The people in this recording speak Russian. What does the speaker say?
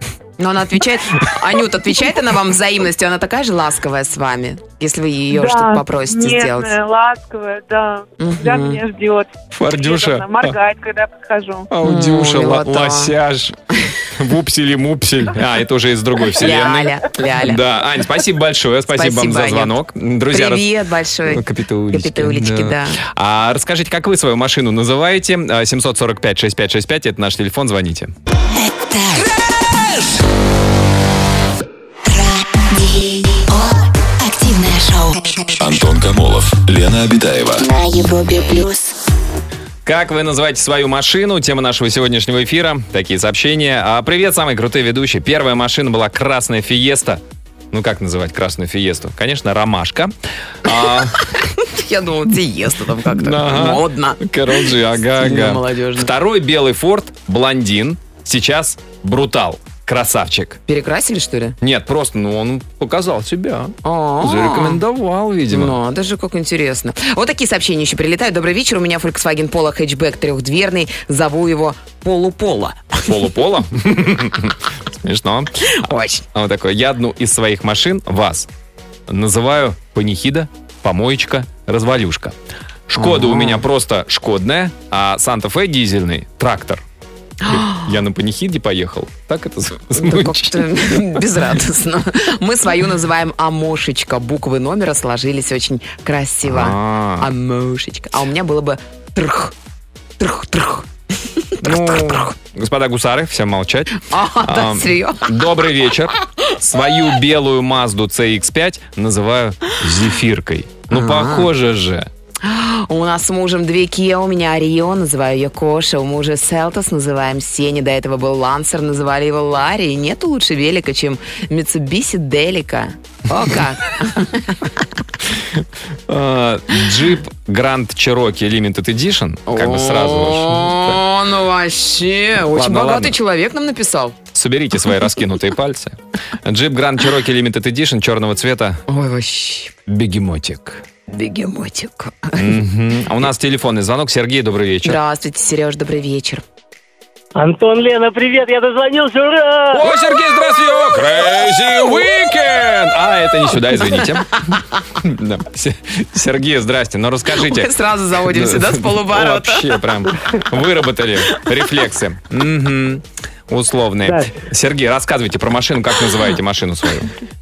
Но она отвечает, Анют, отвечает она вам взаимностью, она такая же ласковая с вами, если вы ее Да, что-то попросите нежная, сделать. ласковая, да. Всегда Мгм. меня ждет. Фордюша. Она моргает, когда я подхожу. Аудюша, М, ла- милота. лосяж, вупсели-мупсель. А, это уже из другой вселенной. Ляля, ляля. Да, Ань, спасибо большое, спасибо вам Спасибо, за Аня. звонок. Друзья, рас- Привет большой. Капитулечки. Капитулечки, да. А расскажите, как вы свою машину называете? А, 745-6565, это наш телефон, звоните. Это радио. Активное шоу Антон Камолов, Лена Обитаева. на Европе плюс. Как вы называете свою машину? Тема нашего сегодняшнего эфира. Такие сообщения. А, привет, самые крутые ведущие. Первая машина была красная Фиеста. Ну, как называть красную фиесту? Конечно, ромашка. А, Я думал, диеста там как-то Ага. модно. Карл Джи, ага, Стильно, ага. молодежно. Второй белый форт, блондин. Сейчас брутал. Красавчик. Перекрасили, что ли? Нет, просто, ну, он показал себя. А-а-а. Зарекомендовал, видимо. Ну, даже как интересно. Вот такие сообщения еще прилетают. Добрый вечер, у меня Volkswagen Polo хэтчбэк трехдверный. Зову его Полуполо. Полупола. Смешно. Очень. А Вот такой. Я одну из своих машин, вас, называю панихида, помоечка, развалюшка. Шкода у Ага. меня просто шкодная, а Санта-Фе дизельный, трактор. Я на панихиде поехал. Так это зв- Это звучит. как-то безрадостно. Мы свою называем Амошечка. Буквы номера сложились очень красиво. А, Амошечка. А у меня было бы трх. Трх-трх. ну, Господа гусары, всем молчать. А, да, Ам. серьезно? Добрый вечер. Свою белую Мазду CX-5 называю зефиркой. Ну, похоже же. У нас с мужем две Kia, у меня Орион, называю ее Коша, у мужа Селтос, называем Сеня, до этого был Лансер, называли его Ларри, и нету лучше велика, чем Mitsubishi Делика. О как! Э, Джип Grand Cherokee Limited Edition. Как бы сразу. уж. О, ну вообще, очень Ладно, богатый ладно. человек нам написал. соберите свои раскинутые пальцы. Джип Grand Cherokee Limited Edition черного цвета. Ой, вообще. Бегемотик. Бегемотик. Мгм. А у нас телефонный звонок. Сергей, добрый вечер. Здравствуйте, Сереж, добрый вечер. Антон, Лена, привет, я дозвонился, ура! О, Сергей, здравствуйте! О, Crazy Weekend! А, это не сюда, извините. Да. Се- Сергей, здрасте. Но расскажите. Мы сразу заводимся, да, с полуборота? Вообще прям выработали рефлексы. Мгм. Да. Условные. Сергей, рассказывайте про машину. Как называете машину свою?